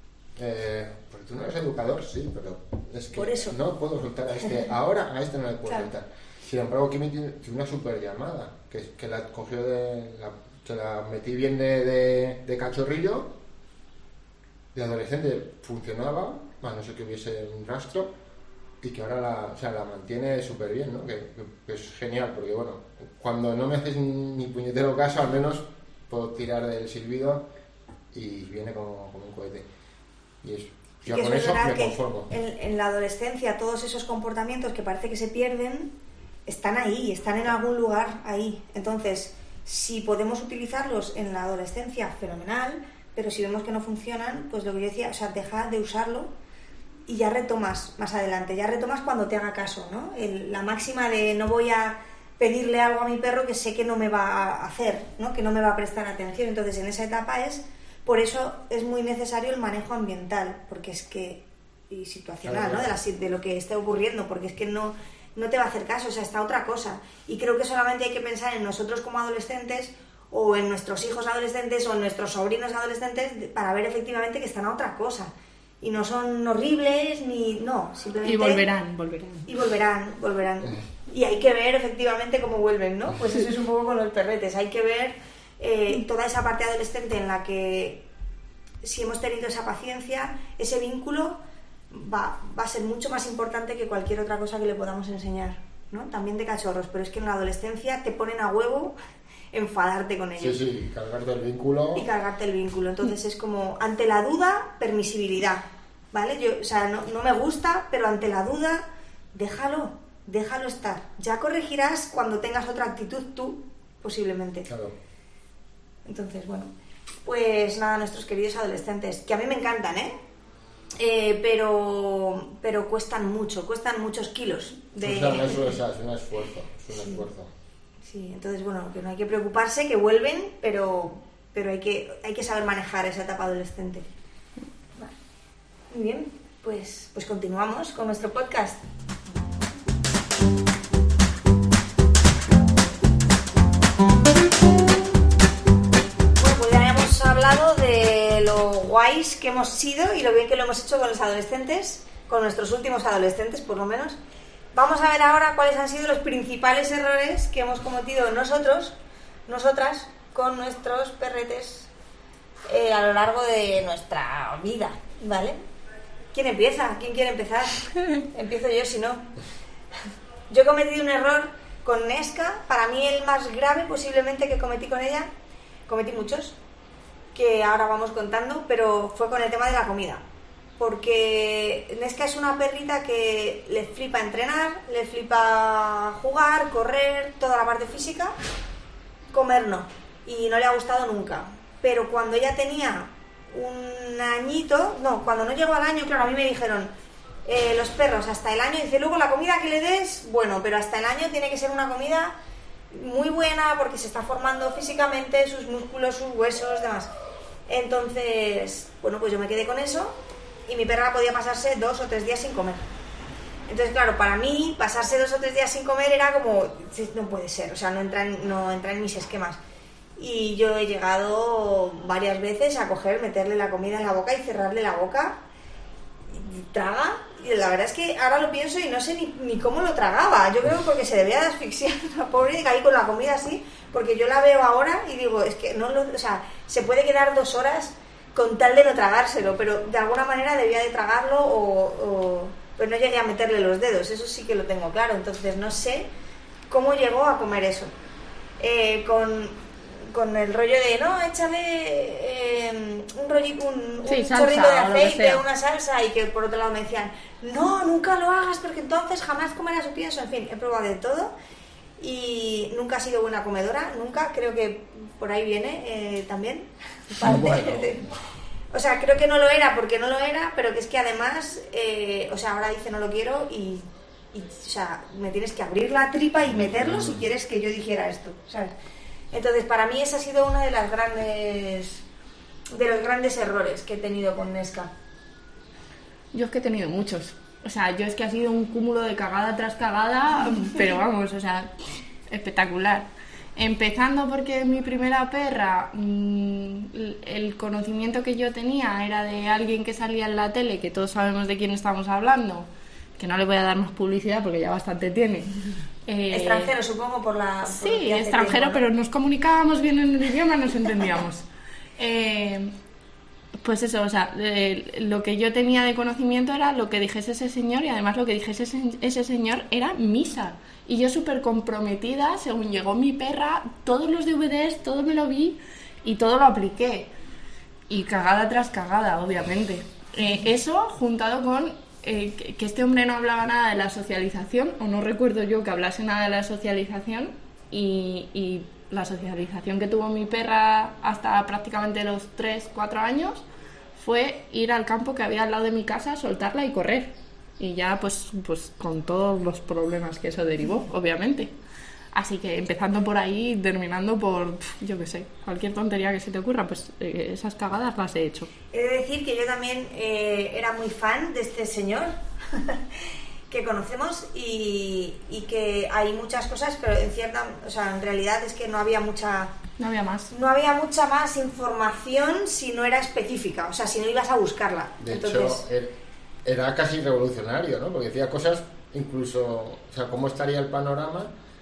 Eh, porque tú no eres educador, sí, pero es que Por eso. no puedo soltar a este. Ahora a este no le puedo Claro. soltar. Sin embargo, Kimi tiene, tiene una super llamada, que, que la cogió de. La, se la metí bien de, de, de cachorrillo, de adolescente funcionaba, a no sé que hubiese un rastro, y que ahora la, o sea, la mantiene súper bien, ¿no? Que es genial, porque bueno, cuando no me haces ni puñetero caso, al menos puedo tirar del silbido y viene como, como un cohete. Y eso. Yo con es eso me conformo. En, en la adolescencia todos esos comportamientos que parece que se pierden están ahí, están en algún lugar ahí. Entonces, si podemos utilizarlos en la adolescencia, fenomenal, pero si vemos que no funcionan, pues lo que yo decía, o sea, deja de usarlo y ya retomas más adelante, ya retomas cuando te haga caso, ¿no? El- la máxima de no voy a pedirle algo a mi perro que sé que no me va a hacer, ¿no? Que no me va a prestar atención. Entonces, en esa etapa es, por eso es muy necesario el manejo ambiental, porque es que, y situacional, ¿no? De, la si- de lo que esté ocurriendo, porque es que no, no te va a hacer caso, o sea, está otra cosa. Y creo que solamente hay que pensar en nosotros como adolescentes o en nuestros hijos adolescentes o en nuestros sobrinos adolescentes para ver efectivamente que están a otra cosa. Y no son horribles ni... No, simplemente... Y volverán, volverán. Y volverán, volverán. Y hay que ver efectivamente cómo vuelven, ¿no? Pues eso es un poco con los perretes. Hay que ver eh, toda esa parte adolescente en la que si hemos tenido esa paciencia, ese vínculo va, va a ser mucho más importante que cualquier otra cosa que le podamos enseñar, ¿no? También de cachorros, pero es que en la adolescencia te ponen a huevo enfadarte con Sí, ellos sí, cargarte el vínculo. y cargarte el vínculo. Entonces es como, ante la duda, permisibilidad, ¿vale? Yo, o sea, no, no me gusta, pero ante la duda, déjalo, déjalo estar. Ya corregirás cuando tengas otra actitud tú, posiblemente. Claro. Entonces, bueno, pues nada, nuestros queridos adolescentes, que a mí me encantan, ¿eh? Eh, pero, pero cuestan mucho, cuestan muchos kilos. De... Es un esfuerzo, es un Sí. esfuerzo. Sí, entonces bueno, que no hay que preocuparse, que vuelven, pero, pero hay, que, hay que saber manejar esa etapa adolescente. Vale. Muy bien, pues, pues continuamos con nuestro podcast. De lo guays que hemos sido y lo bien que lo hemos hecho con los adolescentes, con nuestros últimos adolescentes por lo menos. Vamos a ver ahora cuáles han sido los principales errores que hemos cometido nosotros, nosotras, con nuestros perretes eh, a lo largo de nuestra vida, ¿vale? ¿Quién empieza? ¿Quién quiere empezar? Empiezo yo, si no. Yo he cometido un error con Nesca, para mí el más grave posiblemente que cometí con ella, cometí muchos, que ahora vamos contando, pero fue con el tema de la comida. Porque Nesca es una perrita que le flipa entrenar, le flipa jugar, correr, toda la parte física, comer no. Y no le ha gustado nunca. Pero cuando ella tenía un añito, no, cuando no llegó al año, claro, a mí me dijeron, eh, los perros hasta el año, dice, luego la comida que le des, bueno, pero hasta el año tiene que ser una comida muy buena porque se está formando físicamente sus músculos, sus huesos, demás. Entonces, bueno, pues yo me quedé con eso y mi perra podía pasarse dos o tres días sin comer. Entonces, claro, para mí pasarse dos o tres días sin comer era como, "Sí, no puede ser, o sea, no entra en, no entra en mis esquemas. Y yo he llegado varias veces a coger, meterle la comida en la boca y cerrarle la boca. Traga. La verdad es que ahora lo pienso y no sé ni, cómo lo tragaba. Yo creo porque se debía de asfixiar la pobre ahí con la comida así. Porque yo la veo ahora y digo, es que no lo. O sea, se puede quedar dos horas con tal de no tragárselo, pero de alguna manera debía de tragarlo o, o- Pero no llegué a meterle los dedos, eso sí que lo tengo claro. Entonces no sé cómo llegó a comer eso. eh, con, con el rollo de, no, échale eh, un, rollo, un, Sí, un salsa chorrito de aceite, una salsa, y que por otro lado me decían, no, nunca lo hagas porque entonces jamás comerás su pienso. En fin, he probado de todo y nunca he sido buena comedora, nunca, creo que por ahí viene eh, también. parte Bueno. de- o sea, creo que no lo era porque no lo era, pero que es que además, eh, o sea, ahora dice no lo quiero y, y, o sea, me tienes que abrir la tripa y meterlo si quieres que yo dijera esto, ¿sabes? Entonces, para mí esa ha sido una de las grandes de los grandes errores que he tenido con Nesca. Yo es que he tenido muchos. O sea, yo es que ha sido un cúmulo de cagada tras cagada, pero vamos, o sea, espectacular. Empezando porque mi primera perra, mm, el conocimiento que yo tenía era de alguien que salía en la tele, que todos sabemos de quién estamos hablando, que no le voy a dar más publicidad porque ya bastante tiene. Eh, Extranjero, supongo, por la... por Sí, extranjero, pero nos comunicábamos bien en el idioma, nos entendíamos. Eh, pues eso, o sea, eh, lo que yo tenía de conocimiento era lo que dijese ese señor y además lo que dijese ese, ese señor era misa. Y yo súper comprometida, según llegó mi perra, todos los DVDs, todo me lo vi y todo lo apliqué. Y cagada tras cagada, obviamente. Eh, eso juntado con eh, que este hombre no hablaba nada de la socialización, o no recuerdo yo que hablase nada de la socialización, y, y la socialización que tuvo mi perra hasta prácticamente los 3, 4 años fue ir al campo que había al lado de mi casa, soltarla y correr. Y ya pues, pues con todos los problemas que eso derivó, obviamente. Así que empezando por ahí, terminando por, yo qué sé, cualquier tontería que se te ocurra, pues eh, esas cagadas las he hecho. He de decir que yo también eh, era muy fan de este señor que conocemos y, y que hay muchas cosas, pero en cierta, o sea, en realidad es que no había mucha No había más. no había mucha más información si no era específica, o sea, si no ibas a buscarla. De Entonces, hecho, er- era casi revolucionario, ¿no? Porque decía cosas, incluso, o sea, cómo estaría el panorama